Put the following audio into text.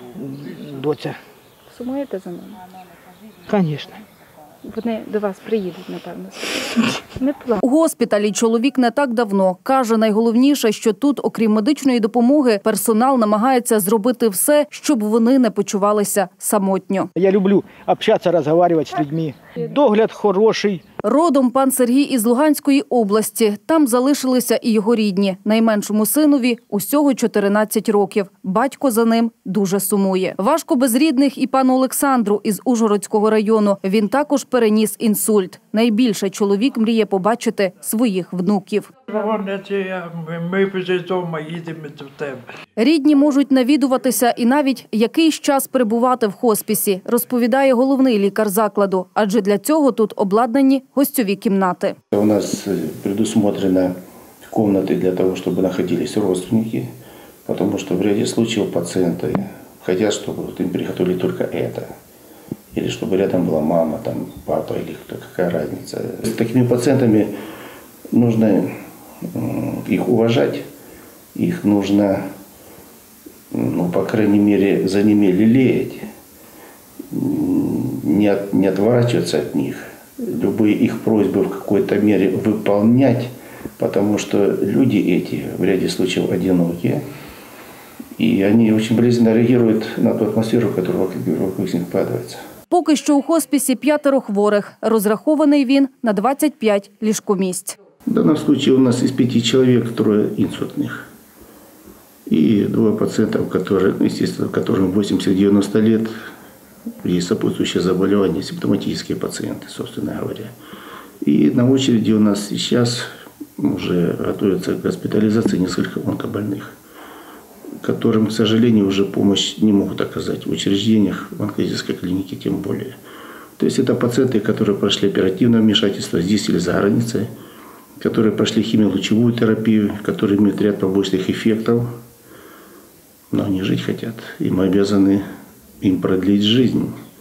доця. Сумуєте за нами? Звісно. Вони до вас приїдуть, напевно. Не план. У госпіталі чоловік не так давно. Каже, найголовніше, що тут, окрім медичної допомоги, персонал намагається зробити все, щоб вони не почувалися самотньо. Я люблю общаться, розмовляти з людьми. Догляд хороший. Родом пан Сергій із Луганської області. Там залишилися і його рідні. Найменшому синові усього 14 років. Батько за ним дуже сумує. Важко без рідних і пану Олександру із Ужгородського району. Він також переніс інсульт. Найбільше чоловік мріє побачити своїх внуків. Ми вже вдома їдемо до тебе. Рідні можуть навідуватися і навіть якийсь час перебувати в хоспісі, розповідає головний лікар закладу. Адже для цього тут обладнані гостьові кімнати. У нас е, предусмотрено кімнати для того, щоб знаходились родственники, тому що в ряді випадків пацієнти хотять, щоб їм приготували тільки це. Или чтобы рядом була мама, там, папа или кто, какая разница. Такими пацієнтами нужно их уважать, их нужно, ну, по крайней мере, за ними лелеять, не, от, не отворачиваться от них, любые их просьбы в какой-то мере выполнять, потому что люди эти в ряде случаев одинокие, и они очень болезненно реагируют на ту атмосферу, которая вокруг них падается. Поки що у хоспісі п'ятеро хворих. Розрахований він на 25 ліжкомісць. В данном случае у нас из пяти человек трое инсультных. И двое пациентов, которые, естественно, которым 80-90 лет, есть сопутствующие заболевания, симптоматические пациенты, собственно говоря. И на очереди у нас сейчас уже готовится к госпитализации несколько онкобольных, которым, к сожалению, уже помощь не могут оказать в учреждениях, в онкологической клинике тем более. То есть это пациенты, которые прошли оперативное вмешательство здесь или за границей, которые прошли химио-лучевую терапию, которые имеют ряд побочных эффектов, но они жить хотят, и мы обязаны им продлить жизнь.